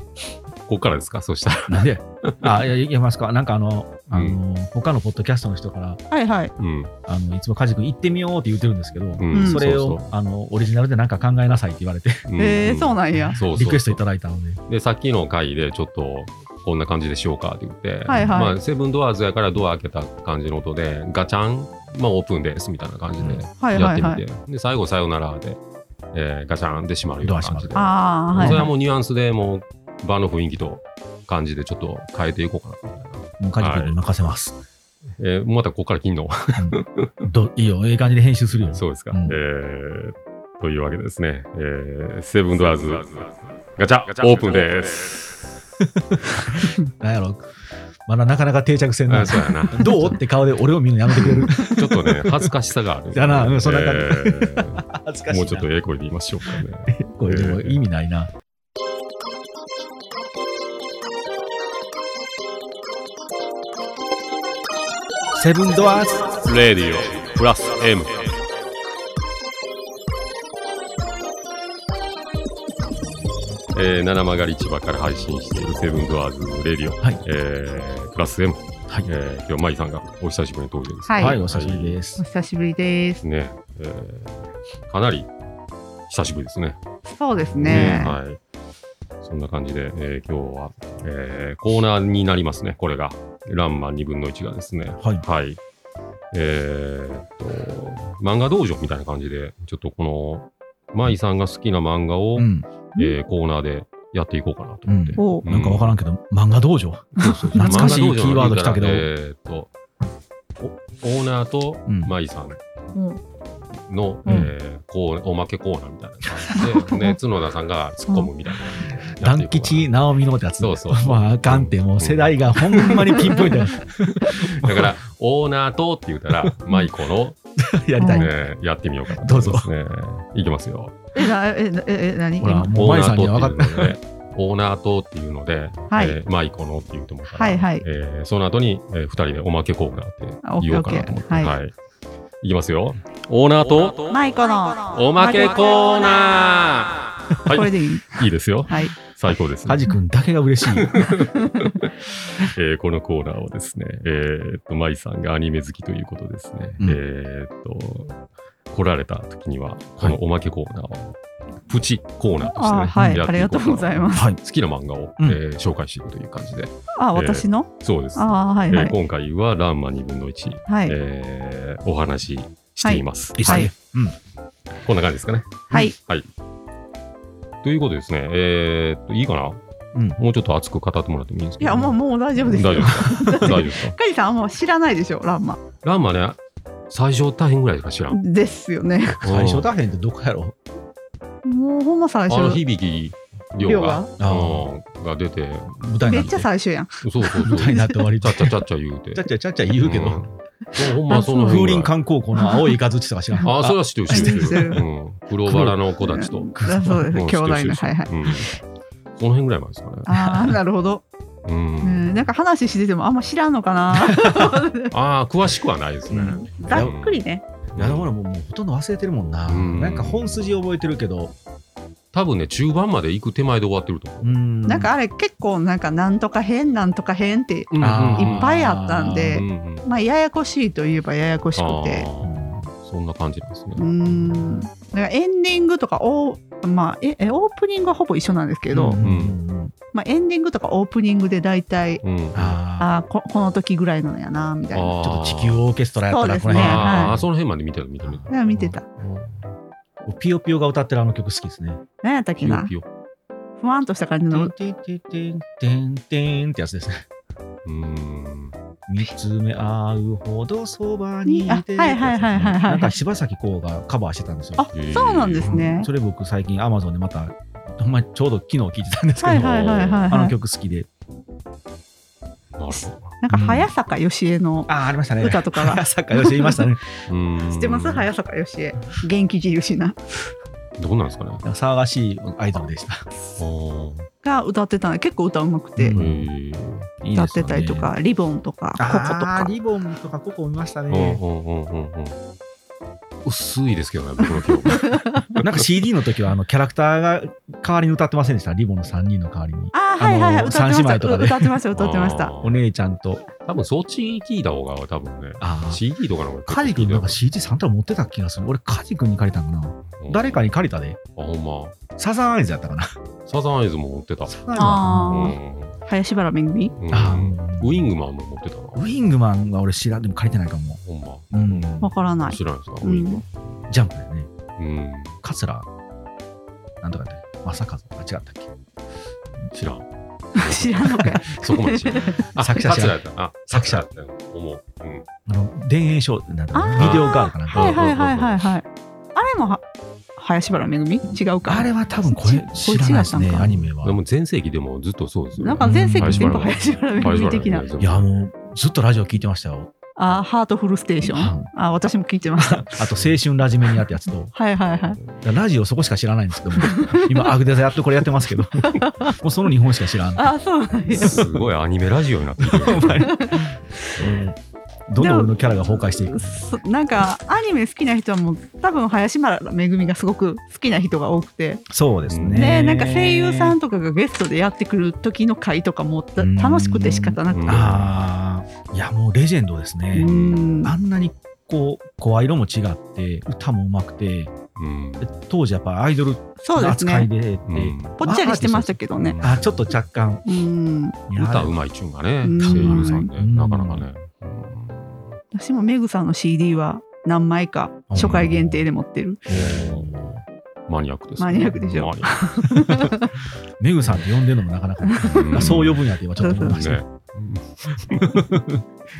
ここからですかそうしたら。なんであ、いや、いやますか。なんかあの、うんあの、他のポッドキャストの人から、はいはい。うん。あの、いつもカジ君行ってみようって言ってるんですけど、うん。それをうあの、オリジナルでなんか考えなさいって言われて、そう。えー、そうなんや。そうそうリクエストいただいたので。で、さっきの回でちょっと、こんな感じでしようかって言って、はいはいまあ、セブンドアーズやからドア開けた感じの音で、ガチャン、まあ、オープンですみたいな感じではいやっはてみて、いはい。で、最後、さよならで、えーガチャンで閉まるような感じで。ああ、はい、それは。はいもうニュアンスでもう、場の雰囲気と感じでちょっと変えていこうかなみたいな。もうカジ君に任せます。えーまたここから切んのうんどいいよ、ええ感じで編集するよ。 そうですか。うんえーというわけでですね、えーセブンドアーズ、ガチャ、オープンです。なんやろ。まだなかなか定着せんなあ。そうやな。どうって顔で俺を見るのやめてくれ る。ちょっとね、 恥ずかしさがある。だなうんそんな感じえ恥ずーかしいな。もうちょっとええ声で言いましょうかね。これでも意味ないな。セブンドアーズレディオプラス M。えー、七曲り市場から配信しているセブンドアーズレディオ、はいえープラス M、はいえー今日はマイさんがお久しぶりに登場です、はいはい、お久しぶりですお。久しぶりです。ね、えーかなり久しぶりですね。そうですね。はい。そんな感じで、えー今日は、えーコーナーになりますね、これが。ランマン2分の1がですね。はい。はい。えーっと、漫画道場みたいな感じで、ちょっとこの、舞さんが好きな漫画を、うん。えーコーナーでやっていこうかなと思って。うんおうなんかわからんけど、漫画道場。懐かしいキーワード来たけど漫画道場の言うたらえーっと、おオーナーとうん舞さんうんの、うんえーこうおまけコーナーみたいな 感じで、ね、角田さんが突っ込むみたいな感じでや団っていこう吉直美のやつ。そうそうそうまあ、あかんって、もう世代がほんまにピンポイントやかなだから、オーナーとって言った ら、マイコの、 やりたうんい。ね、やってみようかなどうぞと思いますね。いきますよ。え、な、え、なえ、え、何ほら、今もうオ舞ーナさーんには分かとっっていうので、オーナーとっていうの で、はいえーマイコのっていうと思うから、はいはいえーその後に、えー、2人でおまけコーナーって言おうかなと思って。オッケーオッケーはいい。いきますよ。オーナーとマイコのおまけコーナーこはれでいい。い、いいですよ。はい。最高です、た。はじくんだけが嬉しい。えーこのコーナーはですね、えーっと、舞さんがアニメ好きということですね、うんえーっと、来られた時には、このおまけコーナーを、プチコーナーとしてね、あーはいやってこ。ありがとうございますはい。好きな漫画を、うんえー紹介していくという感じで、あ、私の。そうです。ああ、はいはえーい。今回は、ランマ2分の1、はい。えーお話ししています。いいっすはねい。うん。こんな感じですかね。はい。ということでですね、えーっと、いいかなうんもうちょっと熱く語ってもらってもいいんですいけど、や、もう、もう大丈夫大です丈夫よで。すか大丈夫です かカジさん、あんま知らないでしょランマ。ランマね、最初大変ぐらいしか知 らん。ですよね。最初大変ってどこやろもう、ほんま最あの初。響き量が量がうんが出て、舞台めなっんちてゃ。最初やん。そうそうそ う、舞台になって終わりちゃっちゃちゃっちゃ言うて。ちゃっちゃちゃっちゃ言うけど、んそうほんまそのあ 風そ辺ぐら林い間高校の青い雷とか知らん。あ、それは知ってる、知ってる。知ってるうん黒バラの子たちと。あそうです。うん兄弟知ってる知っの。はているはい。うんこの辺ぐらいまでですかね。ああ、 なるほど。ううんん、なんか話しててもあんま知らんのかな。ああ、詳しくはないですね。ざっくりね。いやだからもうもうほとんど忘れてるもんな、うんなんか本筋覚えてるけど多分ね、中盤まで行く手前で終わってると思う。うんなんかあれ結構なんかなんとか変なんとか変っていっうんうんあーぱいあったんでうんうんまあややこしいといえばややこしくてあーそんな感じなんですね。うんだからエンディングとかオー,、まあ、ええオープニングはほぼ一緒なんですけど、うんうんまあ、エンディングとかオープニングで大体うんああーここの時ぐらいのやなみたいなあちょっと地球オーケストラやったらこそのうです辺、ねあーはいその辺まで見てる見てる見てだる。から見てたピヨピヨが歌ってるあの曲好きですね。何やったっけピヨなピヨ。ふわんとした感じてのんてんてんてんてんてんってやつです ね。うーん。見つめ合うほどそばにいてにあはいはいはいはいはいなんか柴咲コウがカバーしてたんですよ。あそうなんですねそれ僕最近 Amazon でまたほんまにちょうど昨日聞いてたんですけど、はいはいはいはいはいあの曲好きでなるほなんか早坂よしえのああありましたね歌とか ががサッカー寄せいましたねど。うーん知ってます早坂よしえ元気印などうなんですかね。なんか騒がしいアイドルでしたおーが歌ってたので結構歌うまくてうんへー歌ってたりとか、リボンとかココとあかーリボンとかここ見ましたうんねうんうんうんうん。薄いですけどね、僕の記 憶。なんか CD の時はあのキャラクターが代わりに歌ってませんでしたリボンの3人の代わりにあーはいはいあはいの歌三ってま姉し妹たとかで歌ってました歌ってましたあおー。姉ちゃんと多分そっち聞いた方が多分ね。あー CD とかの方がカジ君なんか CD3 とか持ってた気がする俺カジ君に借りたんかな誰かにに借りたであ、ほんま。サザンアイズやったかなサザンアイズも持ってた。サザンアイズやあうんー林原めぐみうんあウィングマンも持ってたな。ウィングマンは俺知らんでも借りてないかもほんま。うんわからない知らないですか、うウィングん ジャンプだよねマン。うん。桂なんとかやったっけ正和あ違ったっけ知らん。知らんのかいそこまで知らん。あ、作者知らんやった。あ、作者やったよ。思う。うん。あの田園ショーなんだあろーうビデオガールかなんかはいはいはいはいはいあれもは林原めぐみ違うかあれは多分これこ知らないですこっちやったんねかアニメはでも全盛期でもずっとそうですよね。なんか全世紀全部林原めぐみ的な林原めぐみいやもうずっとラジオ聞いてましたよ あーハートフルステーショうんンあー私も聞いてま したあと青春ラジメニアってやつとはいはいはいラジオそこしか知らないんですけども今アグデザやってこれやってますけど もうその日本しか知らんあーそうなんやすごいアニメラジオになって きてる。どんどん俺のキャラが崩壊していくそなんかアニメ好きな人はもう多分林原めぐみがすごく好きな人が多くて、そうですねね、なんか声優さんとかがゲストでやってくる時の回とかもたうん楽しくて仕方なくてああいやもうレジェンドですね、うんあんなにこう声色も違って歌もうまくてうん。で当時やっぱアイドルそうのです扱いねでって、うんぽっちゃりしてましたけどねあちょっと若干うんいや歌うまいっちゅうんがね、うん声優さんね、うんなかなかね。私もめぐさんの CD は何枚か初回限定で持ってるマニアックですね。マニアックでしょマニアッメグさんって呼んでるのもなかなか、クん まあそう呼ぶんやって今ちょっと思いましたねね。